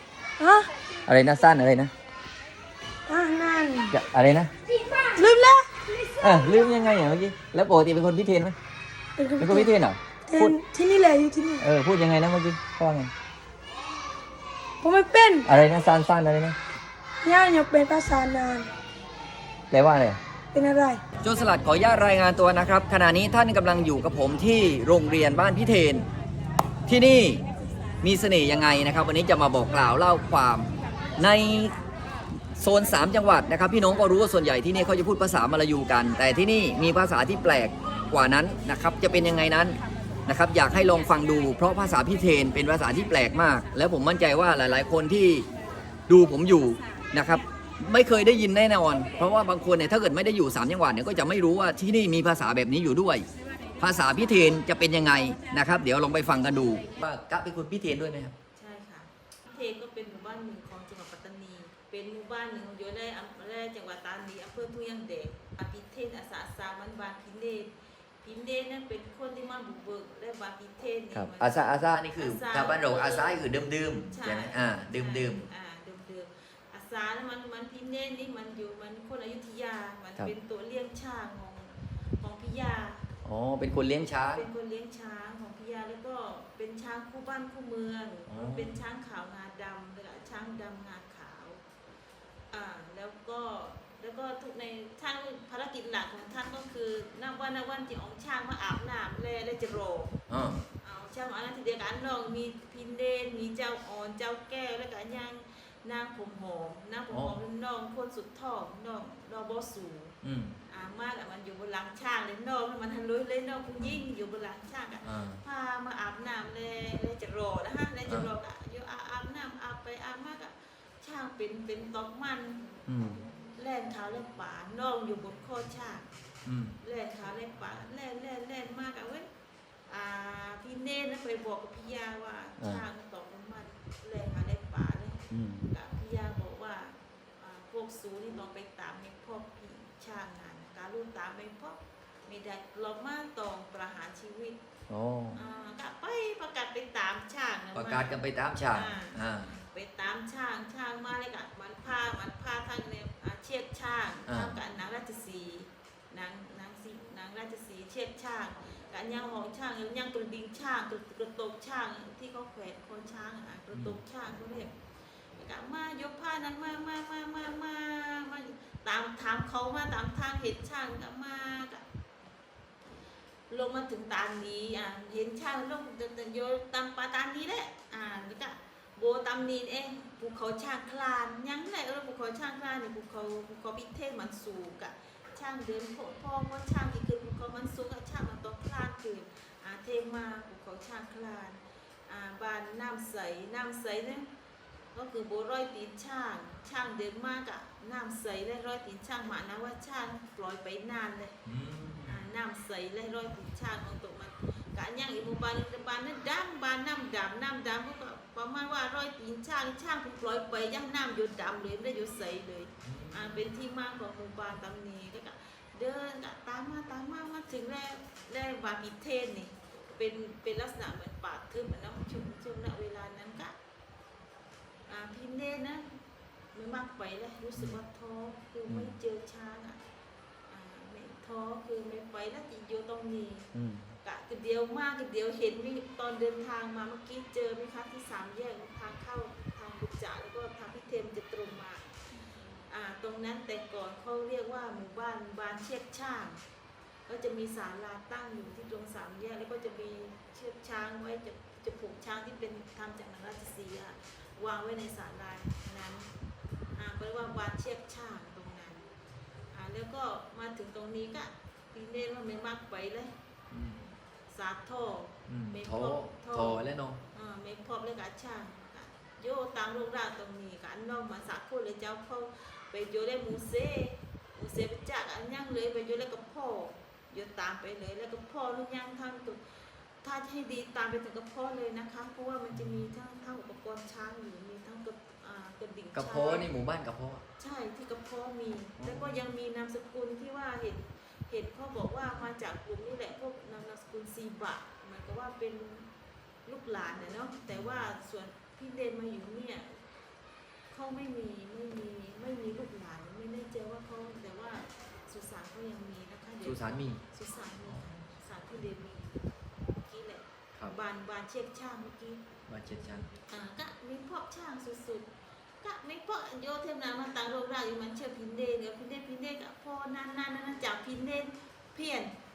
ฮะอะไรนะสั้นอะไรนะอ่านั่นจะอะไรนะ ลืมแล้วเออลืมยังไงอะเมื่อกี้ แล้วปกติเป็นคนพิเทนไหมเป็นเป็นคนพิเทนเหรอเทพูดนที่นี่แหละอยู่ที่นี่ เออพูดยังไงนะเมื่อกี้เขาว่าไง ผมไม่เป็นอะไรนะสั้นสั้นอะไรนะย่างยังเป็นภาษานานแปลว่าอะไรอะเป็นอะไรโจรสลัดขออนุญาตรายงานตัวนะครับ ขณะนี้ท่านกำลังอยู่กับผมที่โรงเรียนบ้านพิเทน ที่นี่มีเสน่ห์ยังไงนะครับ วันนี้จะมาบอกกล่าวเล่าความในโซน 3 จังหวัดนะครับ พี่น้องก็รู้ว่าส่วนใหญ่ที่นี่เขาจะพูดภาษามลายูกัน แต่ที่นี่มีภาษาที่แปลกกว่านั้นนะครับ จะเป็นยังไงนั้น นะครับอยากให้ลองฟังดู เพราะภาษาพิเทนเป็นภาษาที่แปลกมาก แล้วผมมั่นใจว่าหลาย ๆ คนที่ดูผมอยู่นะครับไม่เคยได้ยินแน่นอน เพราะว่าบางคนเนี่ยถ้าเกิดไม่ได้อยู่3จังหวัดเนี่ยก็จะไม่รู้ว่าที่นี่มีภาษาแบบนี้อยู่ด้วย ภาษาพิเทนจะเป็นยังไงนะครับ เดี๋ยวลองไปฟังกันดูว่ากะเป็นคนพิเทนด้วยไหมครับใช่ค่ะพิเทนก็เป็นหมู่บ้านหนึ่งของจังหวัดปัตตานี เป็นหมู่บ้านหนึ่งอยู่ในอำเภอจังหวัดตานีอำเภอทุ่งยางเด็กอาพิเทศอาสาสามันบานพินเดช พินเดชนั่นเป็นคนที่มาบุกเบิกและบานพิเทศเนี่ยครับมันอาซาอาซานี่คืออาซาชาวบ้านเราอาซาคือเดิมดื่มใช่ใช่ไหมอ่าดื่มดื่ม อ่าเดิมเดิมอาสาแล้วมันมันพินเดชนี่มันอยู่มันคนอยุธยา มันครับ เป็นตัวเลี้ยงช้างของของพิยาอ๋อเป็นคนเลี้ยงช้าง เป็นคนเลี้ยงช้างของพิยาแล้วก็เป็นช้างคู่บ้านคู่เมืองอ๋อเป็นช้างขาวงาดำแล้วก็ช้างดำงาขาวอ่า แล้วก็แล้วก็ทุกในท่านภารกิจหลักของท่านก็คือนับวันนับวันจะเอาช้างมาอาบน้ำแลและจะโรอ๋อเอาช้างมาอาบน้ำทีเดียวกันน้องมีพินเดนมีเจ้าอ่อนเจ้าแก้วแล้วก็ย่างนางผมหอมนางผมหอมเป็นน้องคนสุดท้องน้องน้องบอสูอืมอ่ามากอะมันอยู่บนหลังช้างเลยน้องมันทันลุยเลยน้องคุณยิ่งอยู่บนหลังช้างอะอ่าพามาอาบน้ำเลยเลยจะรอนะฮะเลยจะรอกะอยู่อาอาบน้ำอาบไปอาบมากอะช่างเป็นเป็นตอกมัน อืม แล่นเท้าแล่นป่าน้องอยู่บนข้อช่างอืมแล่นเท้าแล่นป่าแล่นแล่นแล่นมากอะเว้ยอ่าพี่เน่นะไปบอกกับพี่ยาว่าช่างตอกมันแล่นหาแล่นป่าเลยอืมกับพี่ยาบอกว่าอ่าพวกซูนี่ต้องไปตามให้พ่อพี่ช่างงานการรู้ตามไม่พ่อไม่ได้เรามาต้องประหารชีวิตอ๋ออ่ากะไปประกาศไปตามช่างนประกาศกันไปตามช้างอ่าไปตามช่างช่างมาเลยกะมันพามันพาทางเนี่ยอ่าเช่างอ่าทำกับนางราชสีห์นางนางสีนางราชสีห์เชียดช่างกะย่างหองช่างย่างกระดิ่งช่างกระกระตกช่างที่เขาแขวนคอช้างอะกระตกช่างเขาเรียกกะมายกผ้านั้นมามามามามามาตามถามเขามาตามทางเห็นช่างกะมากลงมาถึงตานนี้อะเห็นช่างลงเดินเดินโยตามปาตานนี้แหละ โบตามนีนเองภูเขาช่างคลานยังไงเออภูเขาช่างคลานนี่ภูเขาภูเขาพิเทศมันสูงกะช่างเดินพ่อพ่อว่าช่างที่ขึ้นภูเขามันสูงกะช่างมันต้องคลานขึ้นอ่าเทมาภูเขาช่างคลานอ่าบ้านน้ำใสน้ำใสเนี่ยก็คือโบร้อยตีนช่าง ช่างเดินมากอะน้ำใสและร้อยตีนช่างหมายนะว่าช่างปล่อยไปนานเลยอืมอ่าน้ำใสไล่ร้อยติดชาติของตัวมัน กะย่างอีกหมู่บ้านหนึงแต่บ้านนั้นดำบ้านน้ำดำน้ำดำก็ประมาณว่าร้อยตีนชาติช่างผู้ปล่อยไปย่างน้ำหยดดำเลยไม่ได้หยดใสเลยอ่าเป็นที่มาของหมู่บ้านตำนี้ก็กะเดินกะตามมาตามมามาถึงแรกแรกบาปิเทศนี่เป็นเป็นลักษณะเหมือนปากทึบเหมือนน้ำชุ่มช่วงณเวลานั้นกะอ่าพิมเนตนะไม่มากไปเลยรู้สึกว่าท้อคือไม่เจอช้างอะอ่าไม่ท้อคือไม่ไปแล้วจิอยู่ตรงนี้อืม กะคือเดียวมากคือเดียวเห็นวิตอนเดินทางมาเมื่อกี้เจอไหมคะที่สามแยกทางเข้าทางบุจจาแล้วก็ทางพิเทมจะตรงมาอ่าตรงนั้นแต่ก่อนเขาเรียกว่าหมู่บ้านบ้านเชียกช่าง ก็จะมีศาลาตั้งอยู่ที่ตรงสามแยกแล้วก็จะมีเชือกช้างไว้จะจะผูกช้างที่เป็นทำจากหนังราชสีห์อะวางไว้ในศาลานั้นอ่าก็เรียกว่าบ้านเชียกช่างตรงนั้นอ่าแล้วก็มาถึงตรงนี้ก็ปีเน้นว่าไม่มากไปเลย สาดท่ออืมไม่โถพบโถโถแล้วเนาะอ่าไม่พบเลยกะช่างกะโยตามโรงรานตรงนี้กะอันนอกมาสักคนเลยเจ้าพ่อไปโยได้หมูเซ่หมูเซ่ไปจากอันยังเลยไปโยได้กับพ่อโยตามไปเลยแล้วก็พ่อลูกยังทำตัวถ้าให้ดีตามไปถึงกับพ่อเลยนะคะ เพราะว่ามันจะมีทั้งทั้งอุปกรณ์ช้างอยู่มีทั้งกับอ่ากระกระดิ่งกระเพาะนี่หมู่บ้านกระเพาะใช่ที่กระเพาะมี แล้วก็ยังมีนามสกุลที่ว่าเห็น เห็นเขาบอกว่ามาจากกลุ่มนี่แหละพวกนามสกุลซีบะเหมือนกับว่าเป็นลูกหลานนะเนาะแต่ว่าส่วนพี่เดนมาอยู่เนี่ยเขาไม่มีไม่มีไม่มีลูกหลานไม่แน่ใจว่าเขาแต่ว่าสุสานเขายังมีนะคะเดี๋ยวสุสานมีสุสานมีค่ะสุสานพี่เดนมีเมื่อกี้แหละครับบานบานเชียบช่างเมื่อกี้บ้านเจ็ดชั้นอ่ากะมีเพาะช่างสุดๆกะมีเพาะโยเทมนามาตังโรงราอยู่มันเชื่อพินเดนเดี๋ยวพินเดนพิ นเดนกะพอนานๆนั้นจากพินเดนเพียน